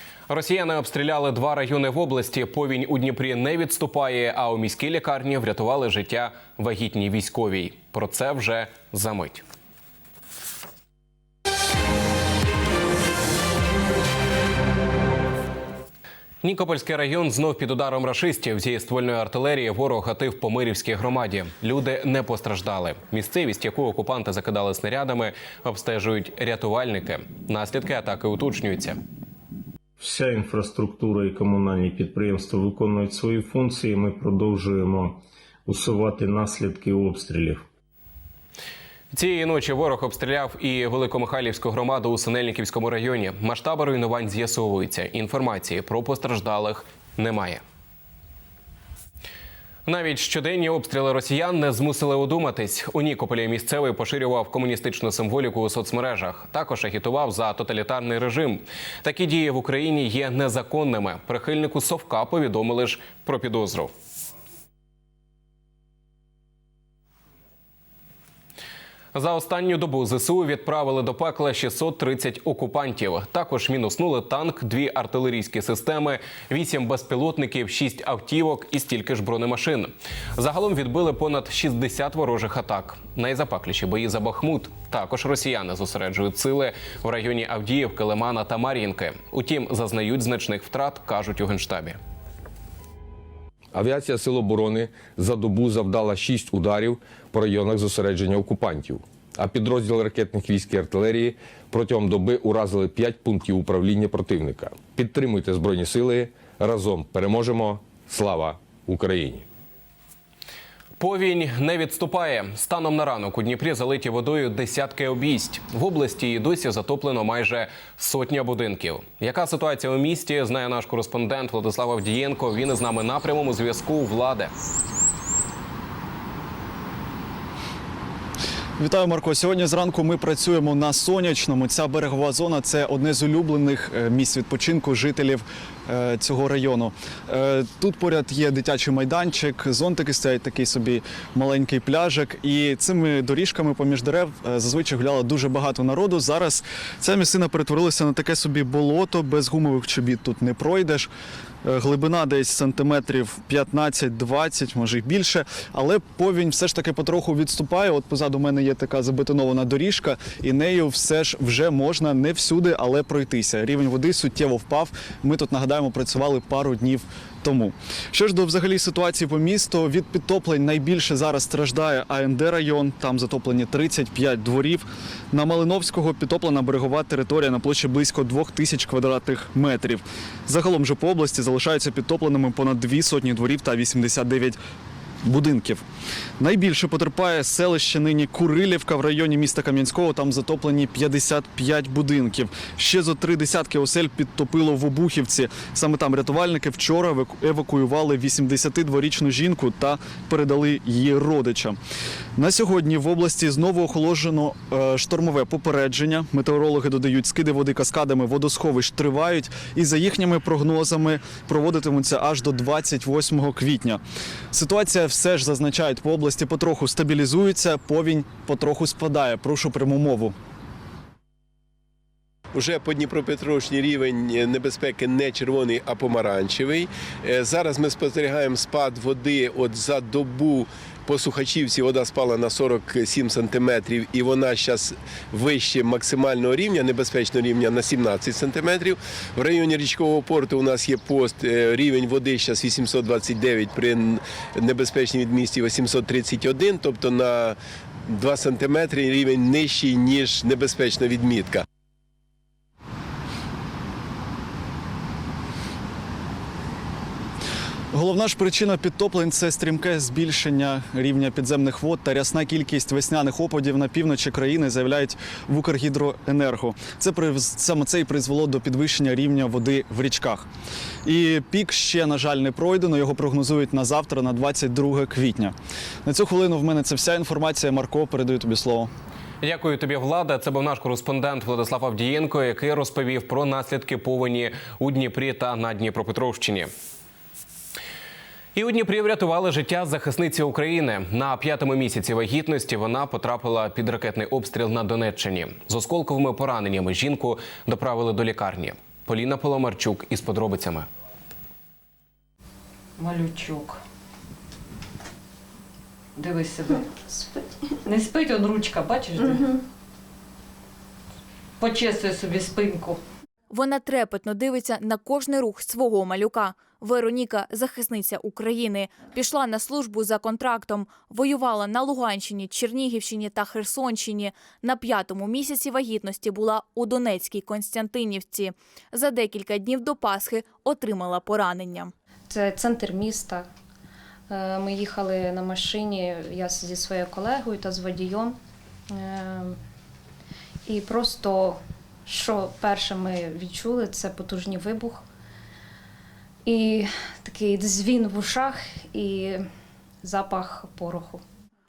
Росіяни обстріляли два райони в області. Повінь у Дніпрі не відступає, а у міській лікарні врятували життя вагітній військовій. Про це вже за мить. Нікопольський район знов під ударом рашистів зі ствольної артилерії ворог гатив по Мирівській громаді. Люди не постраждали. Місцевість, яку окупанти закидали снарядами, обстежують рятувальники. Наслідки атаки уточнюються. Вся інфраструктура і комунальні підприємства виконують свої функції. Ми продовжуємо усувати наслідки обстрілів. Цієї ночі ворог обстріляв і Великомихайлівську громаду у Синельниківському районі. Масштаби руйнувань з'ясовуються. Інформації про постраждалих немає. Навіть щоденні обстріли росіян не змусили одуматись. У Нікополі місцевий поширював комуністичну символіку у соцмережах. Також агітував за тоталітарний режим. Такі дії в Україні є незаконними. Прихильнику Совка повідомили ж про підозру. За останню добу ЗСУ відправили до пекла 630 окупантів. Також мінуснули танк, дві артилерійські системи, вісім безпілотників, шість автівок і стільки ж бронемашин. Загалом відбили понад 60 ворожих атак. Найзапекліші бої за Бахмут. Також росіяни зосереджують сили в районі Авдіївки, Лимана та Мар'їнки. Утім, зазнають значних втрат, кажуть у генштабі. Авіація Сил оборони за добу завдала 6 ударів по районах зосередження окупантів. А підрозділ ракетних військ і артилерії протягом доби уразили 5 пунктів управління противника. Підтримуйте Збройні сили. Разом переможемо. Слава Україні! Повінь не відступає. Станом на ранок у Дніпрі залиті водою десятки обійсть. В області і досі затоплено майже сотня будинків. Яка ситуація у місті? Знає наш кореспондент Владислав Авдієнко. Він із нами на прямому зв'язку. Влади. Вітаю, Марко. Сьогодні зранку ми працюємо на сонячному. Ця берегова зона це одне з улюблених е, місць відпочинку жителів цього району. Е, Тут поряд є дитячий майданчик, зонтики стоять такий собі маленький пляжик. І цими доріжками поміж дерев е, зазвичай гуляло дуже багато народу. Зараз ця місцина перетворилася на таке собі болото, без гумових чобіт тут не пройдеш. Е, Глибина десь сантиметрів 15-20, може й більше. Але повінь все ж таки потроху відступає. От позаду мене є така забетонована доріжка, і нею все ж вже можна не всюди, але пройтися. Рівень води суттєво впав. Ми тут нагадаємо, працювали пару днів тому. Що ж до взагалі ситуації по місту, від підтоплень найбільше зараз страждає АНД район. Там затоплені 35 дворів. На Малиновського підтоплена берегова територія на площі близько 2000 квадратних метрів. Загалом же по області залишаються підтопленими понад дві сотні дворів та 89 будинків. Найбільше потерпає селище нині Курилівка в районі міста Кам'янського. Там затоплені 55 будинків. Ще зо три десятки осель підтопило в Обухівці. Саме там рятувальники вчора еваку- евакуювали 82-річну жінку та передали її родичам. На сьогодні в області знову охолоджено е, штормове попередження. Метеорологи додають, скиди води каскадами водосховищ тривають, і за їхніми прогнозами проводитимуться аж до 28 квітня. Ситуація все ж зазначають по області потроху стабілізується, повінь потроху спадає. Прошу пряму мову. Уже по Дніпропетровщині рівень небезпеки не червоний, а помаранчевий. Е, Зараз ми спостерігаємо спад води. От за добу по Сухачівці вода спала на 47 сантиметрів, і вона зараз вище максимального рівня, небезпечного рівня на 17 сантиметрів. В районі річкового порту у нас є пост. е, Рівень води зараз 829, при небезпечній відмісті 831, тобто на 2 сантиметри рівень нижчий, ніж небезпечна відмітка. Головна ж причина підтоплень це стрімке збільшення рівня підземних вод та рясна кількість весняних опадів на півночі країни, заявляють в Укргідроенерго. Це саме це і призвело до підвищення рівня води в річках. І пік ще, на жаль, не пройдено. Його прогнозують на завтра, на 22 квітня. На цю хвилину в мене це вся інформація. Марко, передаю тобі слово. Дякую тобі, влада. Це був наш кореспондент Владислав Авдієнко, який розповів про наслідки повені у Дніпрі та на Дніпропетровщині. І у Дніпрі врятували життя захисниці України. На п'ятому місяці вагітності вона потрапила під ракетний обстріл на Донеччині. З осколковими пораненнями жінку доправили до лікарні. Поліна Поломарчук із подробицями. Малючок. Дивись себе. Спить. Не спить, он ручка, бачиш? де? Почесує собі спинку. Вона трепетно дивиться на кожний рух свого малюка. Вероніка, захисниця України, пішла на службу за контрактом, воювала на Луганщині, Чернігівщині та Херсонщині. На п'ятому місяці вагітності була у Донецькій Константинівці. За декілька днів до Пасхи отримала поранення. Це центр міста. Е, Ми їхали на машині, я зі своєю колегою та з водієм. Е, І просто, що перше ми відчули, це потужний вибух. І такий дзвін в ушах і запах пороху.